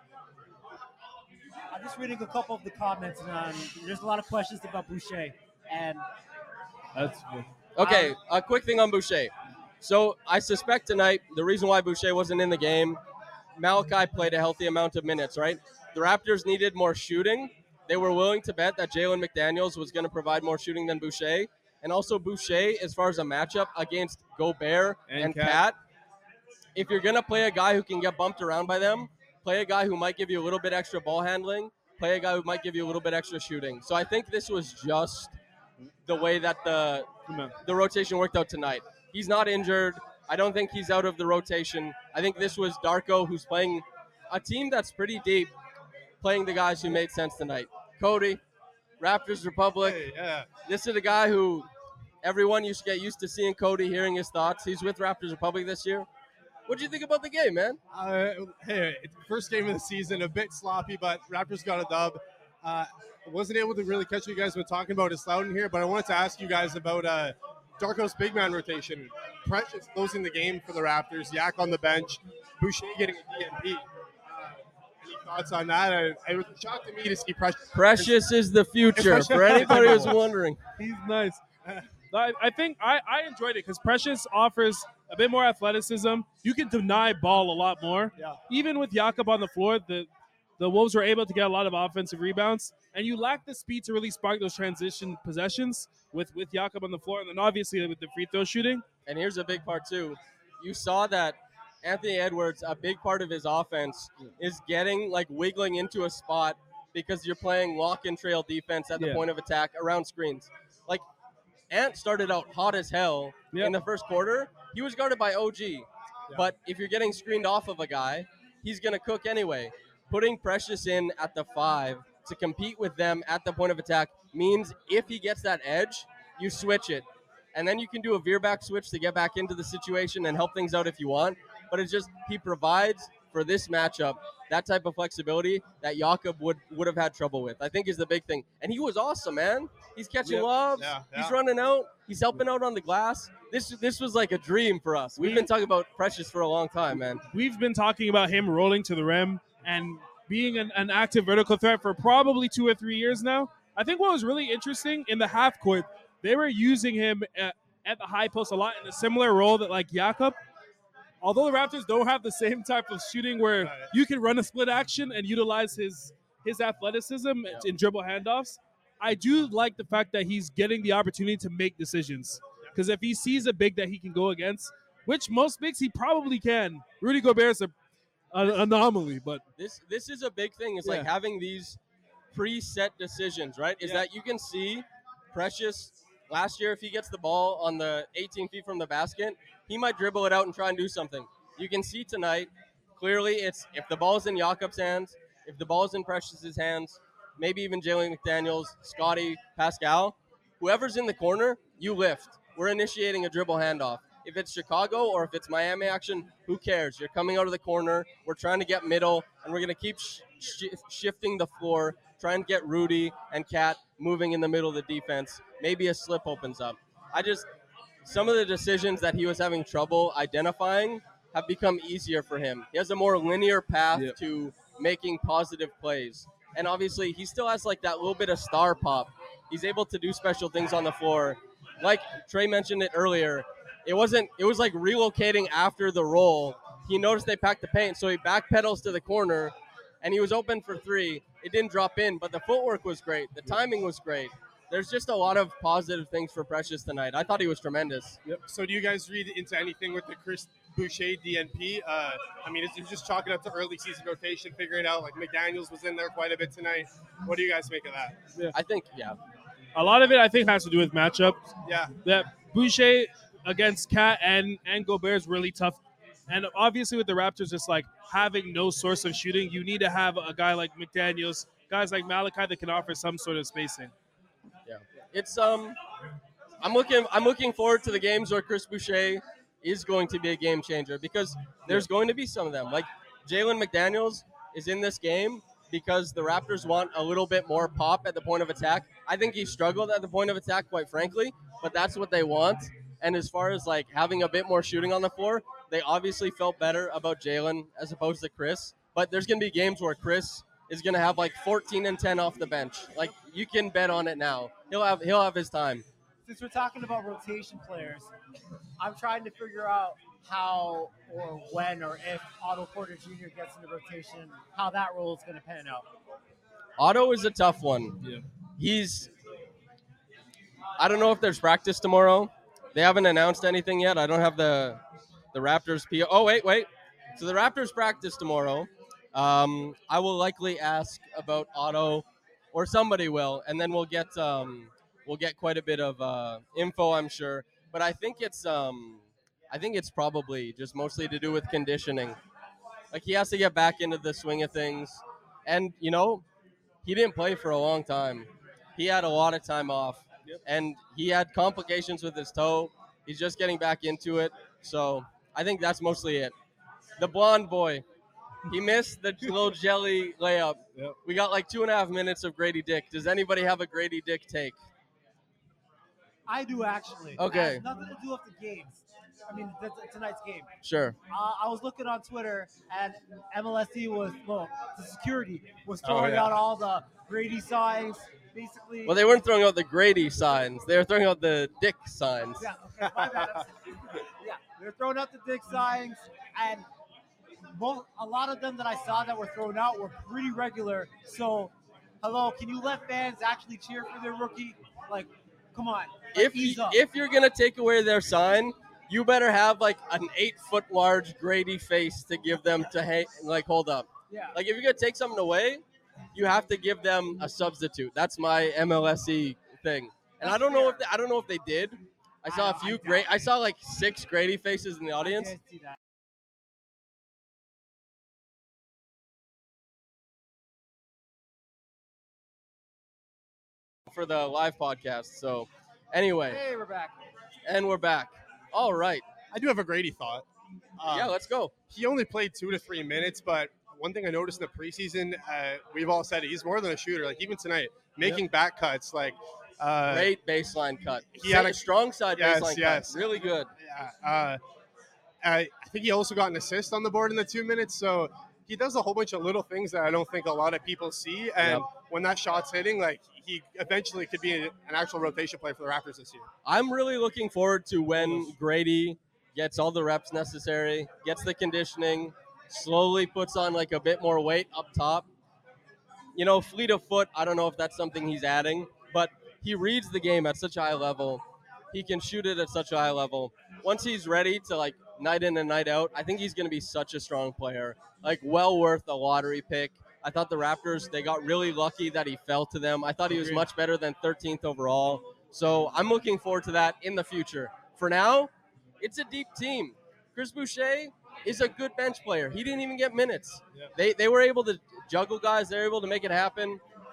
I'm just reading a couple of the comments, and um, there's a lot of questions about Boucher. And that's Okay, a quick thing on Boucher. So I suspect tonight the reason why Boucher wasn't in the game, Malachi played a healthy amount of minutes, right? The Raptors needed more shooting. They were willing to bet that Jalen McDaniels was going to provide more shooting than Boucher. And also Boucher, as far as a matchup against Gobert And and, Cat. If you're going to play a guy who can get bumped around by them, play a guy who might give you a little bit extra ball handling, play a guy who might give you a little bit extra shooting. So I think this was just the way that the the rotation worked out tonight. He's not injured. I don't think he's out of the rotation. I think this was Darko who's playing a team that's pretty deep, playing the guys who made sense tonight. Cody, Raptors Republic. yeah. This is a guy who everyone used to get used to seeing Cody, hearing his thoughts. He's with Raptors Republic this year. What do you think about the game, man? Uh, hey, first game of the season, a bit sloppy, but Raptors got a dub. Uh, wasn't able to really catch what you guys were talking about is Loudon here, but I wanted to ask you guys about uh, Darko's big man rotation. Precious closing the game for the Raptors, Yak on the bench, Boucher getting a DNP. Any thoughts on that? I, it was a shock to me to see Precious. Precious is the future. For anybody who's wondering. He's nice. I, I think I, I enjoyed it because Precious offers a bit more athleticism. You can deny ball a lot more. Yeah. Even with Jakob on the floor, the the Wolves were able to get a lot of offensive rebounds, and you lack the speed to really spark those transition possessions with with Jakob on the floor, and then obviously with the free throw shooting. And here's a big part too. You saw that Anthony Edwards, a big part of his offense is getting like wiggling into a spot because you're playing lock and trail defense at the Yeah. point of attack around screens. Like Ant started out hot as hell in the first quarter. He was guarded by OG. But if you're getting screened off of a guy, he's going to cook anyway. Putting Precious in at the five to compete with them at the point of attack means if he gets that edge, you switch it. And then you can do a veer back switch to get back into the situation and help things out if you want. But it's just he provides for this matchup that type of flexibility that Jakob would would have had trouble with. I think is the big thing. And he was awesome, man. He's catching Yep. lobs. Yeah, He's running out. He's helping out on the glass. This this was like a dream for us. We've been talking about Precious for a long time, man. We've been talking about him rolling to the rim and being an, an active vertical threat for probably two or three years now. I think what was really interesting in the half court, they were using him at, at the high post a lot in a similar role that like Jakob. Although the Raptors don't have the same type of shooting where you can run a split action and utilize his his athleticism in dribble handoffs, I do like the fact that he's getting the opportunity to make decisions. Because if he sees a big that he can go against, which most bigs he probably can, Rudy Gobert's a, an anomaly, but This this is a big thing. Is Yeah. like having these preset decisions, right? Is Yeah. that you can see Precious last year if he gets the ball on the 18 feet from the basket, he might dribble it out and try and do something. You can see tonight clearly it's if the ball's in Jakob's hands, if the ball's in Precious's hands, maybe even Jalen McDaniels, Scotty, Pascal, whoever's in the corner, you lift. We're initiating a dribble handoff. If it's Chicago or if it's Miami action, who cares? You're coming out of the corner. We're trying to get middle, and we're going to keep sh- sh- shifting the floor, trying to get Rudy and Cat moving in the middle of the defense. Maybe a slip opens up. I just, some of the decisions that he was having trouble identifying have become easier for him. He has a more linear path Yep. to making positive plays. And obviously, he still has like that little bit of star pop. He's able to do special things on the floor. Like Trey mentioned it earlier, it wasn't, it was like relocating after the roll. He noticed they packed the paint, so he backpedals to the corner and he was open for three. It didn't drop in, but the footwork was great. The timing was great. There's just a lot of positive things for Precious tonight. I thought he was tremendous. Yep. So do you guys read into anything with the Chris Boucher DNP? Uh, I mean, it's it's just chalking up to early season rotation, figuring out like McDaniel's was in there quite a bit tonight. What do you guys make of that? I think, yeah. a lot of it I think has to do with matchups. Yeah. That Boucher against Cat and and Gobert is really tough. And obviously with the Raptors, it's like having no source of shooting. You need to have a guy like McDaniel's, guys like Malachi that can offer some sort of spacing. Yeah, it's um, I'm looking I'm looking forward to the games where Chris Boucher is going to be a game changer because there's going to be some of them. Like Jalen McDaniels is in this game because the Raptors want a little bit more pop at the point of attack. I think he struggled at the point of attack, quite frankly, but that's what they want. And as far as like having a bit more shooting on the floor, they obviously felt better about Jalen as opposed to Chris. But there's going to be games where Chris is going to have like 14 and 10 off the bench. Like you can bet on it now. He'll have he'll have his time. Since we're talking about rotation players, I'm trying to figure out how or when or if Otto Porter Jr. gets in the rotation, how that role is going to pan out. Otto is a tough one. Yeah. He's. I don't know if there's practice tomorrow. They haven't announced anything yet. I don't have the the Raptors PO. Oh wait, wait. So the Raptors practice tomorrow. Um, I will likely ask about Otto, or somebody will, and then we'll get um, we'll get quite a bit of uh, info, I'm sure. But I think it's um, I think it's probably just mostly to do with conditioning. Like he has to get back into the swing of things, and you know, he didn't play for a long time. He had a lot of time off, and he had complications with his toe. He's just getting back into it, so I think that's mostly it. The blonde boy, he missed the little jelly layup. We got like two and a half minutes of Grady Dick. Does anybody have a Grady Dick take? I do actually. Okay. has nothing to do with the games. I mean, th- tonight's game. Sure. Uh, I was looking on Twitter, and MLSE was well, the security was Oh, throwing yeah. out all the Grady signs, basically. Well, they weren't throwing out the Grady signs. They were throwing out the Dick signs. Yeah, okay, my bad. yeah, they're throwing out the dick signs, and most, a lot of them that I saw that were thrown out were pretty regular. So, hello, can you let fans actually cheer for their rookie? Like, come on. If you, if you're gonna take away their sign, you better have like an eight foot large Grady face to give them to hang, like hold up. Yeah. Like if you're gonna take something away, you have to give them a substitute. That's my MLSE E thing. And I don't know if they, I don't know if they did. I saw a few great. I saw like six Grady faces in the audience. I see that. for the live podcast. So, anyway, Hey, we're back. and we're back. All right. I do have a Grady thought. Um, yeah, let's go. He only played two to three minutes, but one thing I noticed in the preseason, uh, we've all said he's more than a shooter. Like even tonight, making back cuts, like uh, Great baseline cut. he had Sa- a- strong side Yes, baseline yes. cut. Really good. Yeah, uh, I, I think he also got an assist on the board in the two minutes. So he does a whole bunch of little things that I don't think a lot of people see. And Yep. when that shot's hitting, like he eventually could be an actual rotation player for the Raptors this year. I'm really looking forward to when Grady gets all the reps necessary, gets the conditioning, slowly puts on like a bit more weight up top. You know, fleet of foot, I don't know if that's something he's adding, but he reads the game at such a high level. He can shoot it at such a high level. Once he's ready to like night in and night out, I think he's going to be such a strong player. Like well worth a lottery pick. I thought the Raptors they got really lucky that he fell to them. I thought he was much better than 13th overall. So I'm looking forward to that in the future. For now, it's a deep team. Chris Boucher is a good bench player. He didn't even get minutes. They they were able to juggle guys. They're able to make it happen.